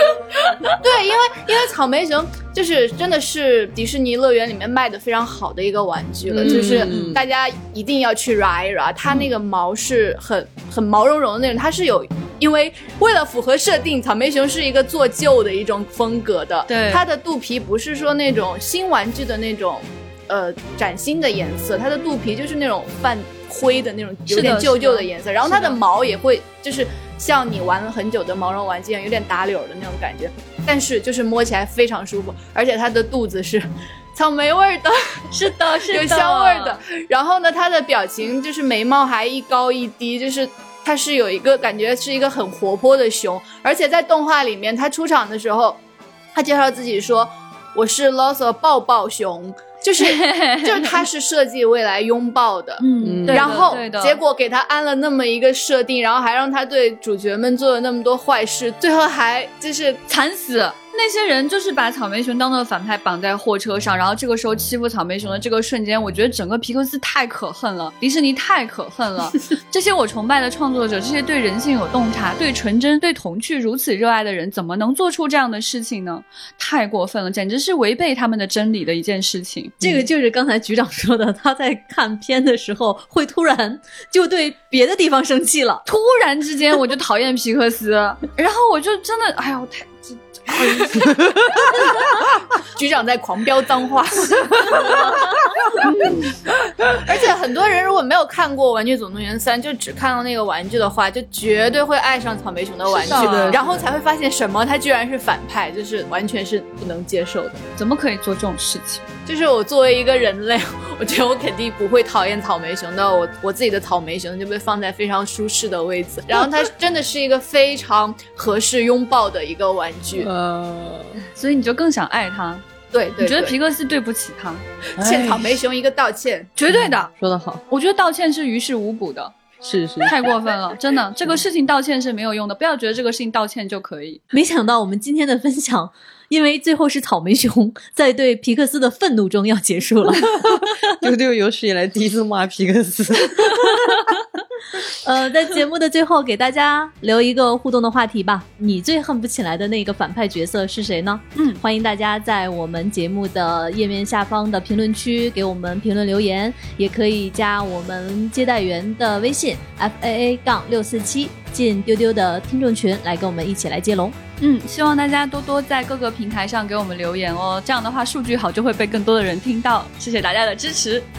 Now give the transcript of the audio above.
对，因为因为草莓熊就是真的是迪士尼乐园里面卖的非常好的一个玩具了，嗯就是嗯大家一定要去一 ra，它那个毛是很很毛茸茸的那种，它是有。因为为了符合设定，草莓熊是一个做旧的一种风格的，对它的肚皮不是说那种新玩具的那种，呃，崭新的颜色，它的肚皮就是那种泛灰的那种，有点旧旧的颜色。然后它的毛也会就是像你玩了很久的毛绒玩具一样，有点打绺的那种感觉，但是就是摸起来非常舒服，而且它的肚子是草莓味儿的，是的，是的，有香味儿的。然后呢，它的表情就是眉毛还一高一低，就是。它是有一个感觉是一个很活泼的熊，而且在动画里面，它出场的时候，他介绍自己说我是 Lost 抱抱熊，就是 就是他是设计未来拥抱的，嗯，然后结果给他安了那么一个设定，然后还让他对主角们做了那么多坏事，最后还就是惨死，那些人就是把草莓熊当做反派绑在货车上，然后这个时候欺负草莓熊的这个瞬间，我觉得整个皮克斯太可恨了，迪士尼太可恨了。这些我崇拜的创作者，这些对人性有洞察、对纯真、对童趣如此热爱的人，怎么能做出这样的事情呢？太过分了，简直是违背他们的真理的一件事情。这个就是刚才局长说的，他在看片的时候会突然就对别的地方生气了。突然之间我就讨厌皮克斯，然后我就真的，哎呀，我太这 局长在狂飙脏话，而且很多人如果没有看过《玩具总动员三》，就只看到那个玩具的话，就绝对会爱上草莓熊的玩具，然后才会发现什么，他居然是反派，就是完全是不能接受的。怎么可以做这种事情？就是我作为一个人类，我觉得我肯定不会讨厌草莓熊的。我我自己的草莓熊就被放在非常舒适的位置，然后它真的是一个非常合适拥抱的一个玩具。呃，所以你就更想爱它？对对你觉得皮克斯对不起他？欠草莓熊一个道歉？绝对的，说得好，我觉得道歉是于事无补的，是是，太过分了，真的，这个事情道歉是没有用的，不要觉得这个事情道歉就可以。没想到我们今天的分享，因为最后是草莓熊在对皮克斯的愤怒中要结束了。丢丢有史以来第一次骂皮克斯。呃，在节目的最后，给大家留一个互动的话题吧。你最恨不起来的那个反派角色是谁呢？嗯，欢迎大家在我们节目的页面下方的评论区给我们评论留言，也可以加我们接待员的微信 f a a 杠六四七，进丢丢的听众群来跟我们一起来接龙。嗯，希望大家多多在各个平台上给我们留言哦，这样的话数据好就会被更多的人听到。谢谢大家的支持。